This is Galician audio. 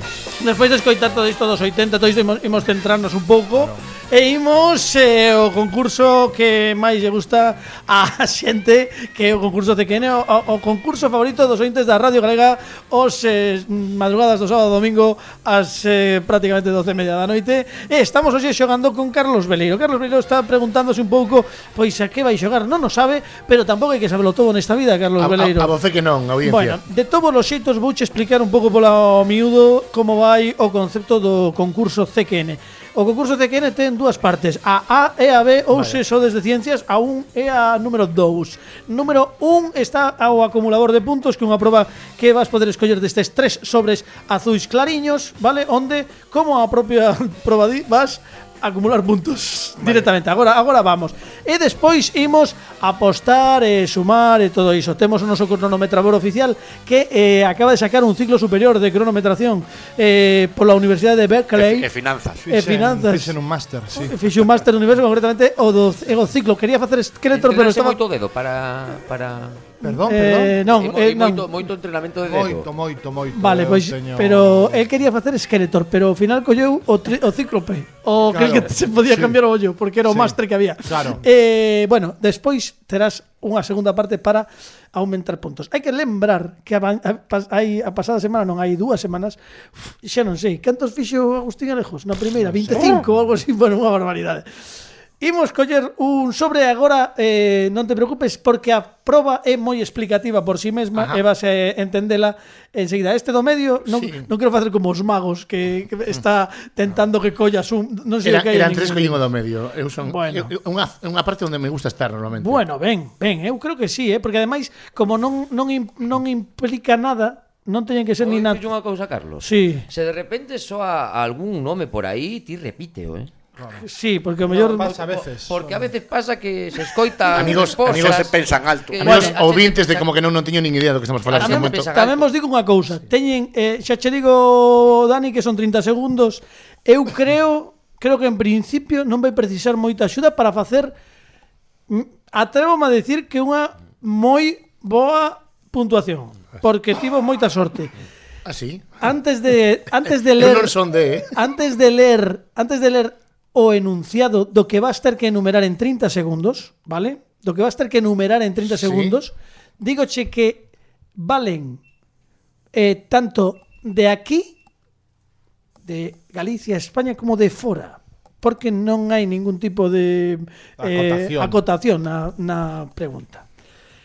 Despois de escoitar todo isto dos 80, todo isto imos, imos centrarnos un pouco e imos eh, o concurso que máis lle gusta a xente que é o concurso CQN, o, o, o concurso favorito dos ointes da Radio Galega os eh, madrugadas do sábado e domingo as eh, prácticamente 12 e media da noite e estamos hoxe xogando con Carlos Veleiro Carlos Veleiro está preguntándose un pouco pois a que vai xogar, non o sabe pero tampouco hai que saberlo todo nesta vida, Carlos A, Veleiro a, a voce que non, audiencia. Bueno, de todos los xeitos vouche explicar un pouco pola miúdo como vai o concepto do concurso CQN. O concurso CQN ten dúas partes, a A e a B ou se sodes de ciencias, a un e a número 2. Número 1 está ao acumulador de puntos que é unha proba que vas poder escoller destes tres sobres azuis clariños, vale? Onde como a propia proba di, vas acumular puntos directamente. Agora agora vamos. E despois imos apostar e sumar e todo iso. Temos o noso cronometrador oficial que eh, acaba de sacar un ciclo superior de cronometración eh, pola Universidade de Berkeley. E, e finanzas. E finanzas. Eh, Fixen un máster, sí. Fixo un máster no universo concretamente o do e o ciclo. Quería facer esqueleto, pero Entrenarse estaba moito o dedo para para Perdón, eh, perdón. non, E eh, mo- moito, non. moito entrenamento de dedo. Moito, moito, moito. eh, Vale, Eu pois teño- pero el quería facer Skeletor, pero ao final colleu o, tri- o cíclope, Claro. o que, el que se podía Sí. cambiar o ollo, porque era o Sí. máster que había. Claro. Eh, bueno, despois terás unha segunda parte para aumentar puntos. Hai que lembrar que a, ban- a, pas- hai, a pasada semana, non hai dúas semanas, uf, xa non sei, cantos fixo Agustín Alejos? Na primeira, 25 ou algo así, bueno, unha barbaridade. Imos coller un sobre agora, eh, non te preocupes, porque a proba é moi explicativa por si sí mesma e vas a entendela enseguida. Este do medio, non, non quero facer como os magos que, que está tentando que collas un... Non sei Era, de que hai eran ningún- tres collín o do medio. Eu son Bueno. eu- eu- unha, unha parte onde me gusta estar normalmente. Bueno, ben, ben, eu creo que sí, eh? porque ademais, como non, non, im- non implica nada, non teñen que ser Oi, ni nada. fixo unha cousa, Carlos. Sí, Se de repente soa algún nome por aí, ti repíteo, eh. sí, porque o mellor... pasa a veces. Porque a veces pasa que se escoita Amigos- respostas amigos se pensan alto. que- Amigos que a xente ouvintes pensa- de como que non, non teño nin idea do que estamos falando. este Tamén Tamén, Tamén, momento. tamén, vos digo unha cousa, teñen eh, xa che digo Dani que son 30 segundos. Eu creo, creo que en principio non vai precisar moita axuda para facer mm, atrévome a decir que unha moi boa puntuación, porque tivo moita sorte. Así. Antes de antes de Ah, Eu ler non son de, eh. antes de ler, antes de ler o enunciado do que vas ter que enumerar en 30 segundos, ¿vale? Do que vas ter que enumerar en 30 Sí. segundos, dígoche que valen eh, tanto de aquí, de Galicia, España, como de fora. Porque non hai ningún tipo de eh, Acotación. acotación na, na pregunta.